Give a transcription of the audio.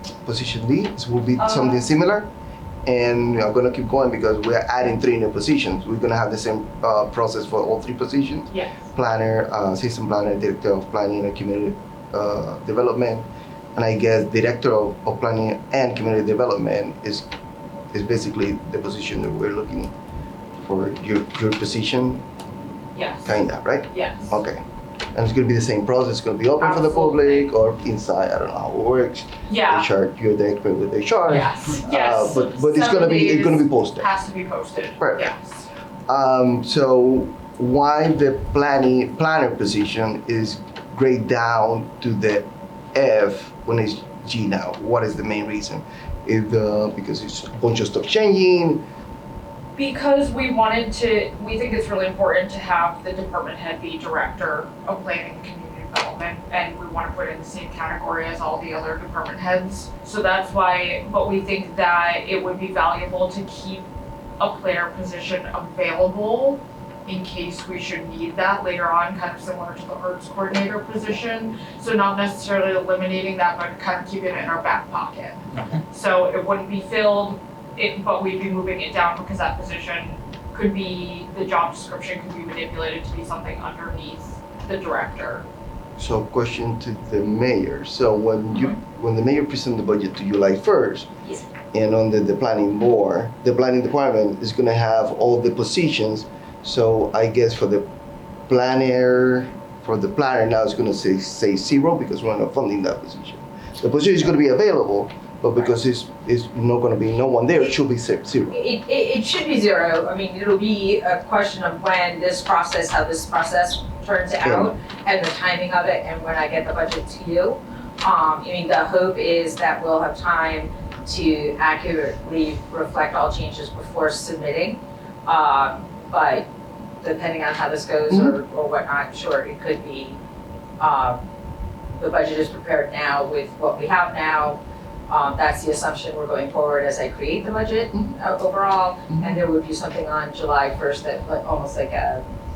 position D. This will be something similar. And we are going to keep going because we are adding three new positions. We're going to have the same uh, process for all three positions Yes. planner, uh, system planner, director of planning and community uh, development, and I guess director of, of planning and community development is is basically the position that we're looking for your your position, Yes. kinda right? Yes. Okay, and it's gonna be the same process. It's gonna be open for the public or inside. I don't know how it works. Yeah. HR, you're the expert with HR. Yes. Uh, Yes. but but it's gonna be it's gonna be posted. Has to be posted. Right. Yes. Um, so why the planning planner position is grade down to the F when it's G now? What is the main reason? Is uh, because it's a bunch of stuff changing. Because we wanted to, we think it's really important to have the department head be director of planning and community development, and we want to put it in the same category as all the other department heads. So that's why, but we think that it would be valuable to keep a planner position available in case we should need that later on, kind of similar to the arts coordinator position. So not necessarily eliminating that, but kind of keeping it in our back pocket. So it wouldn't be filled, it, but we'd be moving it down because that position could be, the job description could be manipulated to be something underneath the director. So question to the mayor. So when you when the mayor presents the budget to July first, Yes. and under the planning board, the planning department is gonna have all the positions. So I guess for the planner, for the planner now it's gonna say say zero because we're not funding that position. The position is gonna be available, but because it's it's not gonna be no one there, it should be ze- zero. It, it, it should be zero. I mean, it'll be a question of when this process, how this process turns out and the timing of it and when I get the budget to you. Um, I mean, the hope is that we'll have time to accurately reflect all changes before submitting. Um, but depending on how this goes or, or whatnot, sure, it could be, um, the budget is prepared now with what we have now, um, that's the assumption we're going forward as I create the budget uh, overall. And there would be something on July first that, like, almost like a,